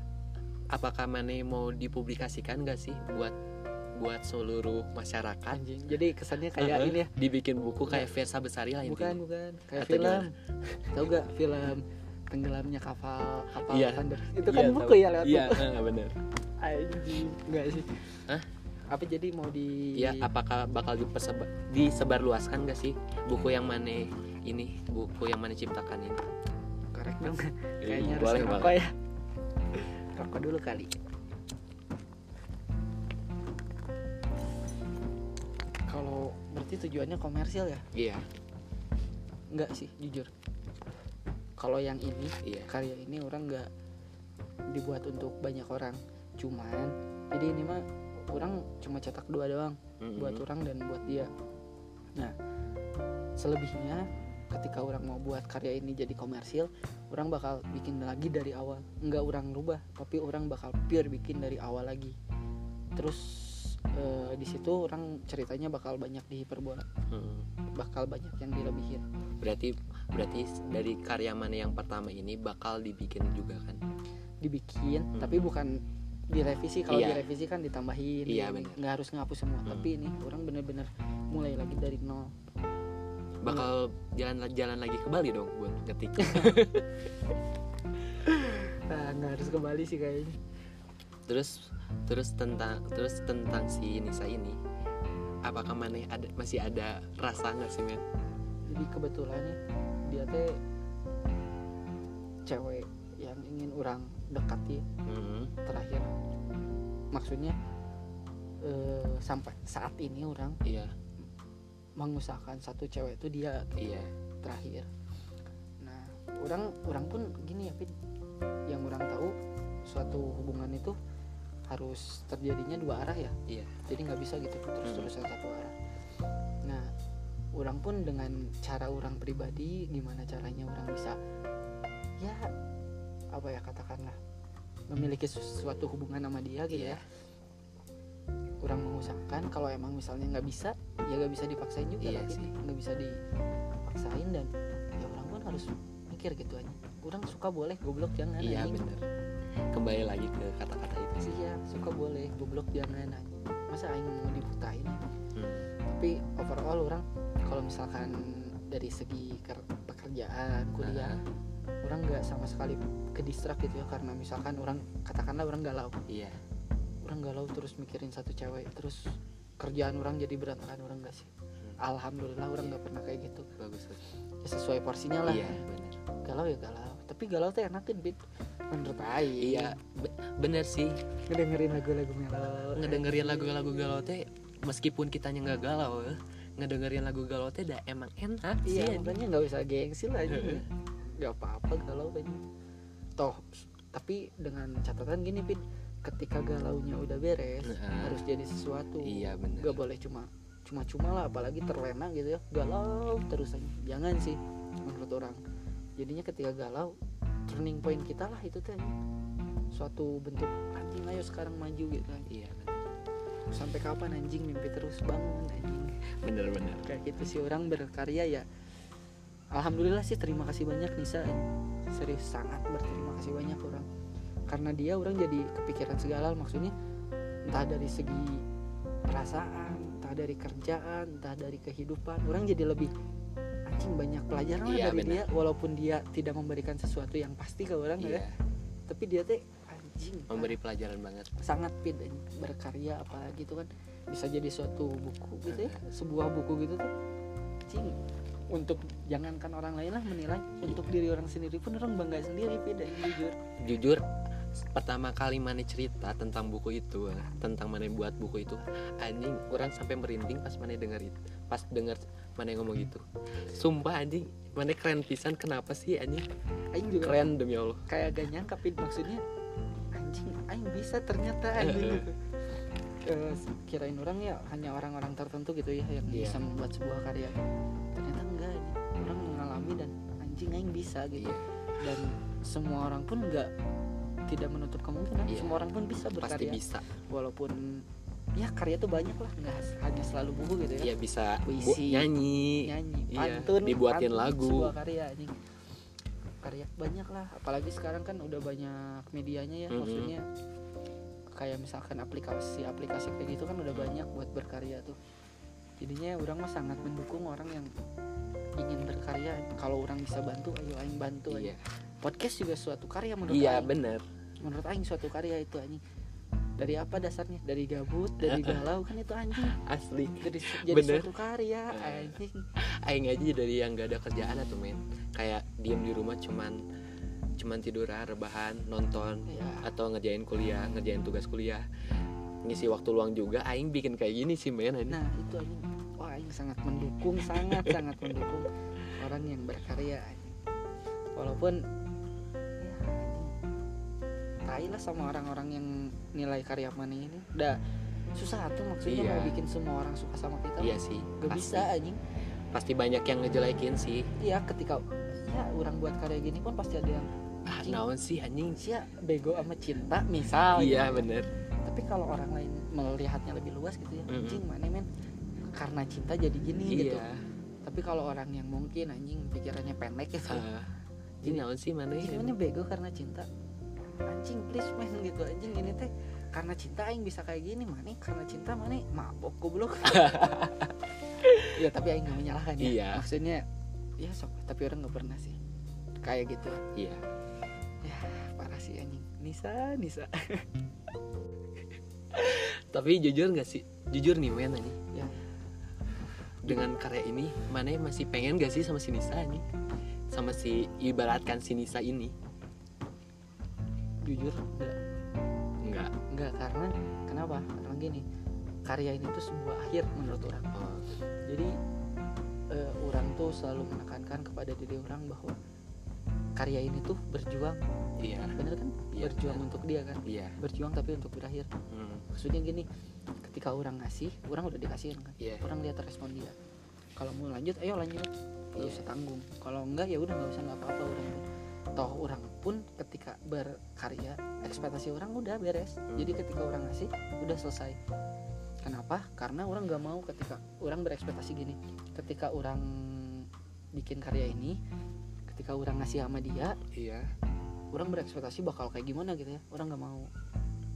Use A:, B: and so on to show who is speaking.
A: apakah Mane mau dipublikasikan gak sih buat buat seluruh masyarakat?
B: Anjing. Jadi kesannya kayak
A: Heeh.
B: ini ya.
A: Dibikin buku kayak Versa Besari lah
B: bukan
A: intinya.
B: Bukan kayak
A: Atau
B: film. tau gak film tenggelamnya kapal kapal
A: Iya.
B: Thunder? Itu kan
A: Iya,
B: buku
A: tahu.
B: ya lewat
A: iya
B: buku
A: eh, bener.
B: Anjing enggak sih?
A: Hah?
B: Apa jadi mau di
A: Iya, apakah bakal dipersebar, disebarluaskan gak sih buku yang mana ini, buku yang mana ciptakan ini?
B: korek dong.
A: Iya,
B: kayaknya harus
A: boleh, boleh.
B: ya. Rokok dulu kali. Kalau berarti tujuannya komersil ya?
A: Iya,
B: enggak sih jujur. Kalau yang ini
A: iya.
B: karya ini orang nggak dibuat untuk banyak orang. Cuman jadi ini mah orang cuma cetak dua doang
A: Mm-mm.
B: buat orang dan buat dia nah selebihnya ketika orang mau buat karya ini jadi komersil orang bakal bikin lagi dari awal nggak orang rubah tapi orang bakal pure bikin dari awal lagi terus eh, di situ orang ceritanya bakal banyak dihiperbola
A: Mm.
B: bakal banyak yang dilebihin
A: Berarti berarti dari karya mana yang pertama ini bakal dibikin juga kan?
B: dibikin
A: Hmm.
B: tapi bukan direvisi kalau
A: Iya.
B: direvisi kan ditambahin
A: Iya, bener.
B: nggak harus ngapus semua
A: Hmm.
B: tapi ini orang bener-bener mulai lagi dari nol
A: Bakal jalan-jalan lagi ke Bali dong buat ngetik.
B: nah, nggak harus kembali sih kayaknya
A: terus terus tentang terus tentang si Nisa ini apakah mana ada masih ada rasa nggak sih men?
B: jadi kebetulan nih dia teh cewek yang ingin orang dekati
A: Mm-mm.
B: Terakhir. Maksudnya eh, sampai saat ini orang
A: Iya.
B: mengusahakan satu cewek itu dia
A: iya.
B: terakhir. Nah orang orang pun gini ya Pin yang orang tahu suatu hubungan itu harus terjadinya dua arah ya.
A: Iya.
B: Jadi nggak bisa gitu terus
A: Hmm.
B: terusan satu arah. Nah orang pun dengan cara orang pribadi gimana caranya orang bisa ya apa ya katakanlah memiliki suatu hubungan sama dia gitu
A: Iya.
B: ya orang mengusahakan kalau emang misalnya nggak bisa ya nggak bisa dipaksain juga
A: Iya
B: lah, Pin.
A: sih.
B: nggak bisa dipaksain dan ya orang pun harus mikir gitu aja orang suka boleh goblok jangan
A: iya bener kembali lagi ke kata-kata itu sih
B: iya suka boleh goblok jangan anjing. masa aing mau dibutain
A: Hmm.
B: tapi overall orang kalau misalkan dari segi ker- pekerjaan kuliah orang nggak sama sekali ke distrak gitu ya karena misalkan orang katakanlah orang galau.
A: Iya.
B: Orang galau terus mikirin satu cewek terus kerjaan orang jadi berantakan orang nggak sih? Alhamdulillah orang nggak pernah kayak gitu.
A: Bagus bagus.
B: ya sesuai porsinya lah.
A: Iya
B: galau ya galau. Tapi galau tuh enakin bit. Menurut aing
A: iya. Be- bener sih.
B: Ngedengerin lagu-lagu melo
A: ngedengerin lagu-lagu galau teh meskipun kitanya nggak galau eh, ngedengerin lagu galau teh dah emang enak
B: iya
A: sih
B: makanya nggak usah gengsi lah aja nggak apa-apa galau aja toh tapi dengan catatan gini pin ketika galaunya udah beres
A: Nah.
B: harus jadi sesuatu.
A: Iya bener.
B: Nggak boleh cuma cuma-cuma lah apalagi terlena gitu ya. Galau terus aja. Jangan sih menurut orang. Jadinya ketika galau turning point kita lah itu teh. Suatu bentuk anjing ayo sekarang maju gitu kan.
A: Iya bener.
B: Sampai kapan anjing mimpi terus bangun anjing?
A: Bener bener.
B: Kayak gitu sih orang berkarya ya alhamdulillah sih terima kasih banyak Nisa. Serius sangat berterima kasih banyak orang. Karena dia orang jadi kepikiran segala maksudnya entah dari segi perasaan entah dari kerjaan entah dari kehidupan orang jadi lebih anjing banyak pelajaran lah
A: Iya,
B: dari
A: benar.
B: dia walaupun dia tidak memberikan sesuatu yang pasti ke orang ya.
A: Iya.
B: Tapi dia teh anjing
A: memberi pelajaran banget.
B: Sangat pin berkarya apalagi itu kan bisa jadi suatu buku gitu ya. Sebuah buku gitu tuh cing untuk jangankan orang lain lah menilai untuk diri orang sendiri pun orang bangga sendiri beda jujur.
A: Jujur pertama kali mana cerita tentang buku itu eh, tentang mana buat buku itu anjing orang sampai merinding pas mana denger itu pas denger mana ngomong gitu. Sumpah anjing mana keren pisan kenapa sih anjing?
B: Aing juga
A: keren demi allah.
B: kayak gak nyangka maksudnya anjing aing bisa ternyata anjing. Gitu Eh, kirain orang ya hanya orang-orang tertentu gitu ya yang
A: Iya.
B: bisa membuat sebuah karya. Ternyata dan anjing aing bisa gitu
A: iya
B: dan semua orang pun enggak tidak menutup kemungkinan
A: Iya.
B: semua orang pun bisa
A: pasti
B: berkarya
A: bisa
B: walaupun ya karya tuh banyak lah nggak hanya selalu buku gitu ya
A: iya bisa
B: Puisi.
A: nyanyi
B: nyanyi
A: Iya,
B: pantun
A: dibuatin
B: pantun,
A: lagu.
B: sebuah karya ini karya banyak lah apalagi sekarang kan udah banyak medianya ya
A: Mhm.
B: maksudnya kayak misalkan aplikasi-aplikasi kayak gitu kan udah banyak buat berkarya tuh jadinya orang mah sangat mendukung orang yang ingin berkarya kalau orang bisa bantu ayo aing bantu
A: iya.
B: Aja podcast juga suatu karya menurut
A: iya
B: aing.
A: bener.
B: Menurut aing suatu karya itu anjing. Dari apa dasarnya? Dari gabut dari galau kan itu anjing.
A: Asli.
B: Jadi jadi
A: Bener.
B: suatu karya anjing.
A: Aing aja dari yang gak ada kerjaan atau men kayak diem di rumah cuman cuman tiduran rebahan nonton
B: ya
A: atau ngerjain kuliah ngerjain tugas kuliah. Ngisi waktu luang juga aing bikin kayak gini sih men
B: nah itu anjing wah aing sangat mendukung sangat sangat mendukung orang yang berkarya walaupun ya tai lah sama orang-orang yang nilai karya mana ini. Udah susah tuh maksudnya
A: Iya.
B: mau bikin semua orang suka sama kita.
A: Iya sih
B: gak
A: pasti,
B: bisa anjing.
A: Pasti banyak yang ngejelekin sih.
B: Iya ketika ya orang buat karya gini pun pasti ada yang
A: ah naon sih anjing?
B: Sia bego sama cinta misal
A: iya
B: gitu.
A: bener.
B: Tapi kalau orang lain melihatnya lebih luas gitu ya anjing mana men karena cinta jadi gini gitu.
A: Iya
B: tapi kalau orang yang mungkin anjing pikirannya pendek gitu.
A: Ah, ini naon sih mana ya
B: mana bego karena cinta. Anjing please men gitu. Anjing ini teh karena cinta aing bisa kayak gini. Mana karena cinta mana mabok goblok. Ya tapi aing gak menyalahkan ya.
A: Iya.
B: maksudnya ya sok tapi orang nggak pernah sih. Kayak gitu.
A: Iya.
B: Ya parah sih anjing. Nisa Nisa.
A: Tapi jujur nggak sih? Jujur nih men ini
B: ya
A: dengan karya ini mana masih pengen gak sih sama si Nisa ini? Sama si ibaratkan si Nisa ini?
B: Jujur enggak.
A: Enggak.
B: Enggak karena kenapa? Karena gini karya ini tuh sebuah akhir menurut orang.
A: Oh,
B: jadi eh, orang tuh selalu menekankan kepada diri orang bahwa karya ini tuh berjuang.
A: Iya.
B: Bener kan?
A: Iya,
B: berjuang
A: benar.
B: untuk dia kan?
A: Iya.
B: Berjuang tapi untuk berakhir.
A: Hmm,
B: maksudnya gini ketika orang ngasih orang udah dikasihin kan?
A: Iya.
B: Orang lihat respon dia. Kalau mau lanjut ayo lanjut. Nggak
A: Iya.
B: usah tanggung. Kalau enggak ya udah nggak usah nggak apa-apa orang toh orang pun ketika berkarya ekspektasi orang udah beres.
A: Hmm.
B: jadi ketika orang ngasih udah selesai. Kenapa? Karena orang nggak mau ketika orang berekspektasi gini. Ketika orang bikin karya ini ketika orang ngasih sama dia
A: iya.
B: orang berekspektasi bakal kayak gimana gitu ya. Orang nggak mau.